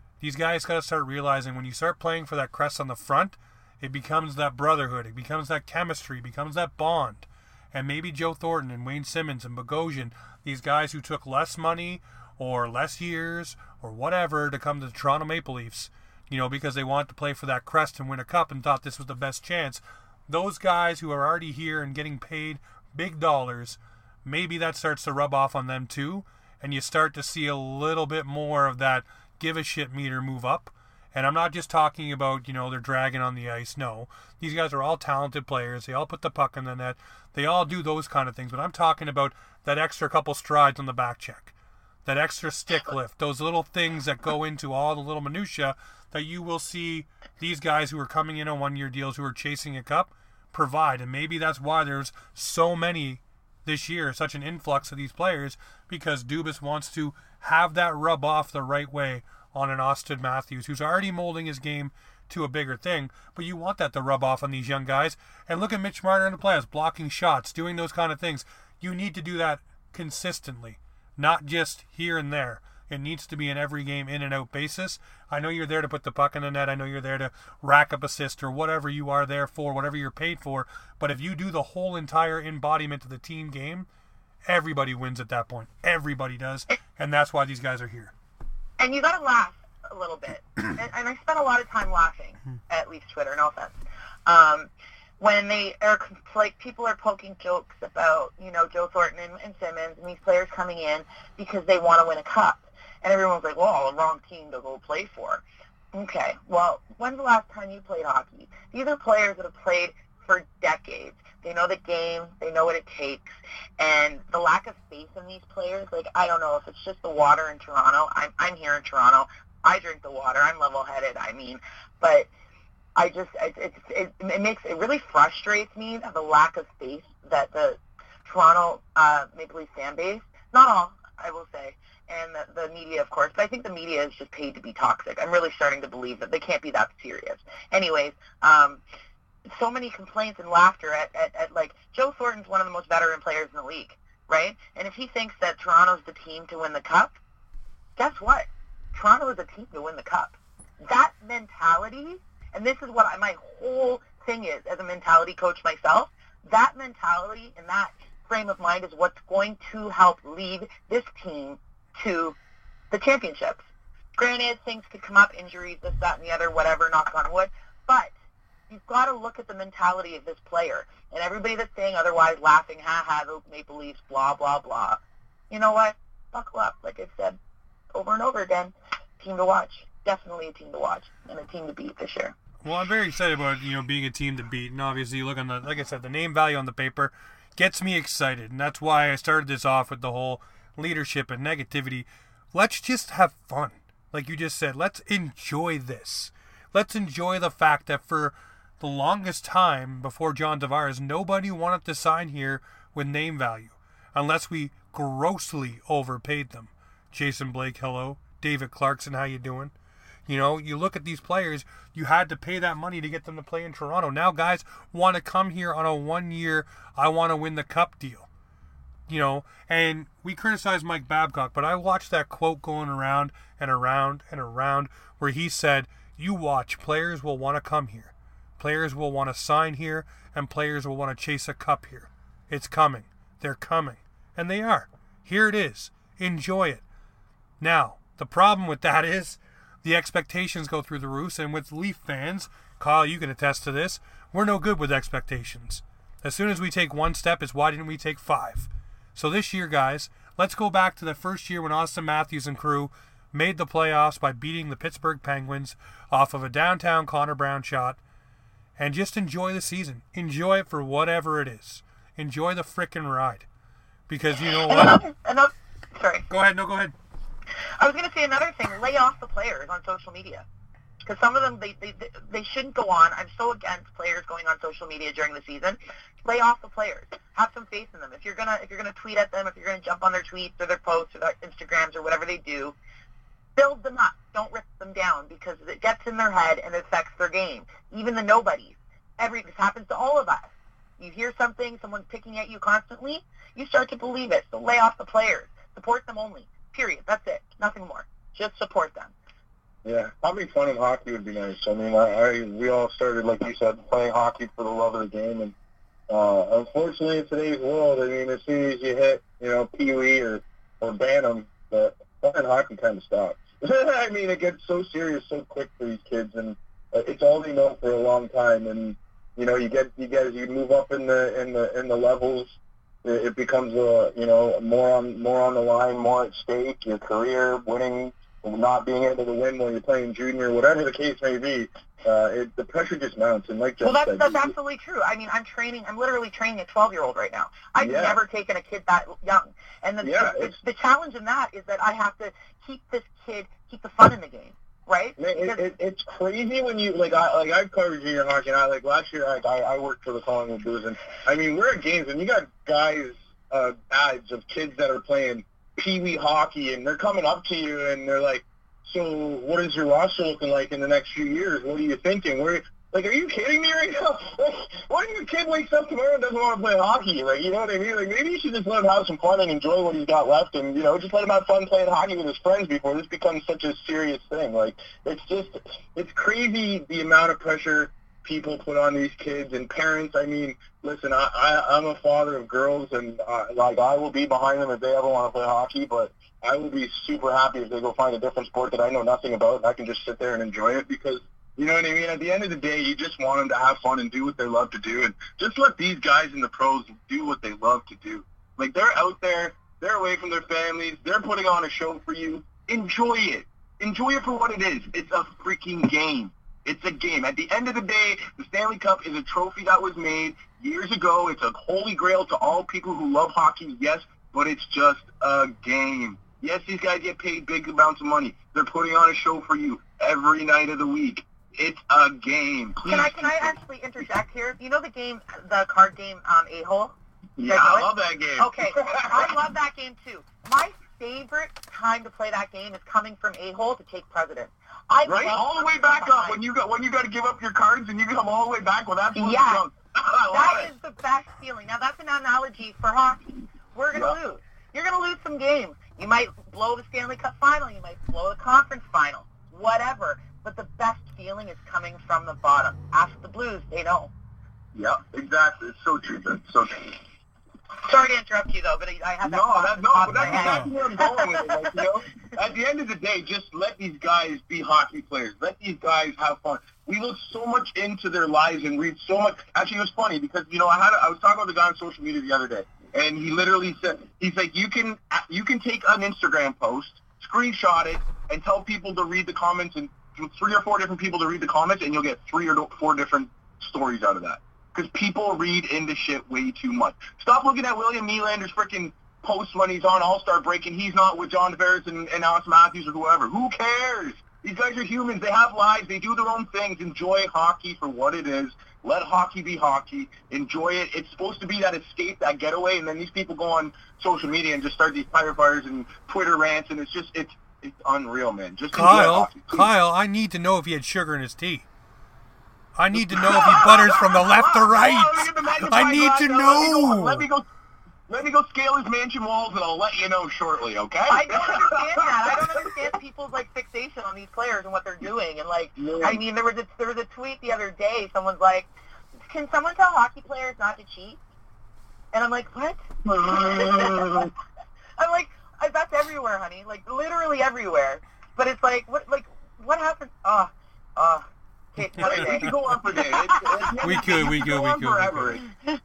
these guys got to start realizing when you start playing for that crest on the front, It becomes that brotherhood. It becomes that chemistry. It becomes that bond. And maybe Joe Thornton and Wayne Simmonds and Bogosian, these guys who took less money or less years or whatever to come to the Toronto Maple Leafs, you know, because they want to play for that crest and win a cup and thought this was the best chance. Those guys who are already here and getting paid big dollars, maybe that starts to rub off on them too. And you start to see a little bit more of that give a shit meter move up and I'm not just talking about, you know, they're dragging on the ice. No. These guys are all talented players. They all put the puck in the net. They all do those kind of things. But I'm talking about that extra couple strides on the back check. That extra stick lift. Those little things that go into all the little minutia that you will see these guys who are coming in on one year deals who are chasing a cup provide. And maybe that's why there's so many this year, such an influx of these players, because Dubas wants to have that rub off the right way on an Auston Matthews who's already molding his game to a bigger thing, but you want that to rub off on these young guys. And look at Mitch Marner in the playoffs, blocking shots, doing those kind of things. You need to do that consistently, not just here and there. It needs to be an every game in and out basis. I know you're there to put the puck in the net. I know you're there to rack up assist or whatever you are there for, whatever you're paid for. But if you do the whole entire embodiment of the team game, everybody wins at that point. Everybody does. And that's why these guys are here and you got to laugh a little bit. and, and, I spent a lot of time laughing at Leafs Twitter. No offense. Um, when they are like people are poking jokes about you know Joe Thornton and, and Simmonds and these players coming in because they want to win a cup, and everyone's like, "Well, the wrong team to go play for." Okay, well, when's the last time you played hockey? These are players that have played for decades. They know the game. They know what it takes. And the lack of faith in these players, like, I don't know if it's just the water in Toronto. I'm, I'm here in Toronto. I drink the water. I'm level-headed, I mean. But I just, it, it, it, it makes, it really frustrates me the lack of faith that the Toronto uh, Maple Leaf fan base, not all, I will say, and the, the media, of course, but I think the media is just paid to be toxic. I'm really starting to believe that they can't be that serious. Anyways, um, so many complaints and laughter at, at, at like Joe Thornton's one of the most veteran players in the league, right? And if he thinks that Toronto's the team to win the cup, guess what? Toronto is a team to win the cup. That mentality, and this is what I, my whole thing is as a mentality coach myself, that mentality and that frame of mind is what's going to help lead this team to the championships. Granted, things could come up, injuries, this, that, and the other, whatever, knock on wood, but you've got to look at the mentality of this player. And everybody that's saying otherwise, laughing, ha ha, those Maple Leafs, blah, blah, blah. You know what? Buckle up, like I said over and over again. Team to watch. Definitely a team to watch and a team to beat this year. Well, I'm very excited about you know being a team to beat, and obviously you look on the like I said, the name value on the paper gets me excited, and that's why I started this off with the whole leadership and negativity. Let's just have fun, like you just said. Let's enjoy this. Let's enjoy the fact that for the longest time before John Tavares, nobody wanted to sign here with name value unless we grossly overpaid them. Jason Blake, hello. David Clarkson, how you doing? You know, you look at these players, you had to pay that money to get them to play in Toronto. Now guys want to come here on a one year, I want to win the cup deal. You know, and we criticize Mike Babcock, but I watched that quote going around and around and around where he said, You watch, players will want to come here. Players will want to sign here, and players will want to chase a cup here. It's coming. They're coming. And they are. Here it is. Enjoy it. Now, the problem with that is the expectations go through the roof, and with Leaf fans, Kyle, you can attest to this, we're no good with expectations. As soon as we take one step, it's why didn't we take five? So this year, guys, let's go back to the first year when Auston Matthews and crew made the playoffs by beating the Pittsburgh Penguins off of a downtown Connor Brown shot and just enjoy the season. Enjoy it for whatever it is. Enjoy the frickin' ride. Because you know what? Another, another, sorry. Go ahead. No, go ahead. I was going to say another thing. Lay off the players on social media. Because some of them, they, they, they shouldn't go on. I'm so against players going on social media during the season. Lay off the players. Have some faith in them. If you're gonna if you're gonna tweet at them, if you're gonna jump on their tweets or their posts or their Instagrams or whatever they do, build them up. Don't rip them down because it gets in their head and it affects their game. Even the nobodies. Every this happens to all of us. You hear something, someone's picking at you constantly, you start to believe it. So lay off the players. Support them only. Period. That's it. Nothing more. Just support them. Yeah, having fun in hockey would be nice. I mean, I, I we all started, like you said, playing hockey for the love of the game, and uh, unfortunately, in today's world, I mean, as soon as you hit, you know, Pee Wee or or Bantam, the playing hockey kind of stops. I mean, it gets so serious so quick for these kids, and uh, it's all they know for a long time. And you know, you get you get as you move up in the in the in the levels, it, becomes a you know more on more on the line, more at stake. Your career, winning, not being able to win when you're playing junior, whatever the case may be. Uh, it, the pressure just mounts, and like Jeff Well, that's, said, that's you- absolutely true. I mean, I'm training. I'm literally training a 12 year old right now. I've Yeah. never taken a kid that young, and the, Yeah, the, the challenge in that is that I have to keep this kid, keep the fun in the game, right? Man, it, it, it's crazy when you like I like I've covered junior hockey and I like last year like, I I worked for the Collingwood Blues and I mean we're at games and you got guys uh ads of kids that are playing pee wee hockey and they're coming up to you and they're like, so what is your roster looking like in the next few years? What are you thinking? Where like, are you kidding me right now? Like, what if your kid wakes up tomorrow and doesn't want to play hockey? Like, you know what I mean? Like, maybe you should just let him have some fun and enjoy what he's got left, and you know, just let him have fun playing hockey with his friends before this becomes such a serious thing. Like, it's just, it's crazy the amount of pressure people put on these kids and parents. I mean, listen, I, I I'm a father of girls, and uh, like, I will be behind them if they ever want to play hockey, but. I will be super happy if they go find a different sport that I know nothing about and I can just sit there and enjoy it because you know what I mean? At the end of the day, you just want them to have fun and do what they love to do, and just let these guys in the pros do what they love to do. Like they're out there, they're away from their families, they're putting on a show for you. Enjoy it. Enjoy it for what it is. It's a freaking game. It's a game. At the end of the day, the Stanley Cup is a trophy that was made years ago. It's a holy grail to all people who love hockey, yes, but it's just a game. Yes, these guys get paid big amounts of money. They're putting on a show for you every night of the week. It's a game. Please Can I can I actually interject here? You know the game, the card game, um, a hole. Yeah, I love that game. Okay, I love that game too. My favorite time to play that game is coming from a hole to take president. I Right, all the way back up when you got when you got to give up your cards and you come all the way back. Well, that's Yeah. love That it. is the best feeling. Now that's an analogy for hockey. We're gonna Yeah. lose. You're gonna lose some games. You might blow the Stanley Cup final. You might blow the conference final. Whatever. But the best feeling is coming from the bottom. Ask the Blues. They know. Yeah, exactly. It's so true. It's so true. Sorry to interrupt you though, but I have that. No, that, no, but that's exactly where I'm going with it. Like, you know, at the end of the day, just let these guys be hockey players. Let these guys have fun. We look so much into their lives and read so much. Actually, it was funny because you know I had a, I was talking with a guy on social media the other day, and he literally said he's like you can you can take an Instagram post, screenshot it, and tell people to read the comments and three or four different people to read the comments, and you'll get three or four different stories out of that. Because people read into shit way too much. Stop looking at William Nylander's freaking posts when he's on All-Star break and he's not with John Tavares and, and Alex Matthews or whoever. Who cares? These guys are humans. They have lives. They do their own things. Enjoy hockey for what it is. Let hockey be hockey. Enjoy it. It's supposed to be that escape, that getaway, and then these people go on social media and just start these fire and Twitter rants, and it's just, it's it's unreal, man. Just Kyle, Kyle, I need to know if he had sugar in his tea. I need to know if he butters from the left to right. Oh, let me get the magnifying I need to out. Let me go- know. Let me go. Let me go scale his mansion walls, and I'll let you know shortly. Okay? I don't understand that. I don't understand people's like fixation on these players and what they're doing. And like, Yeah. I mean, there was a there was a tweet the other day. Someone's like, "Can someone tell hockey players not to cheat?" And I'm like, "What?" I'm like, I, "That's everywhere, honey. Like literally everywhere." But it's like, what like what happened? Oh, ah, oh. Ah. Okay, another we could go on for days. It's- it's- We could, we could, we on could, we forever.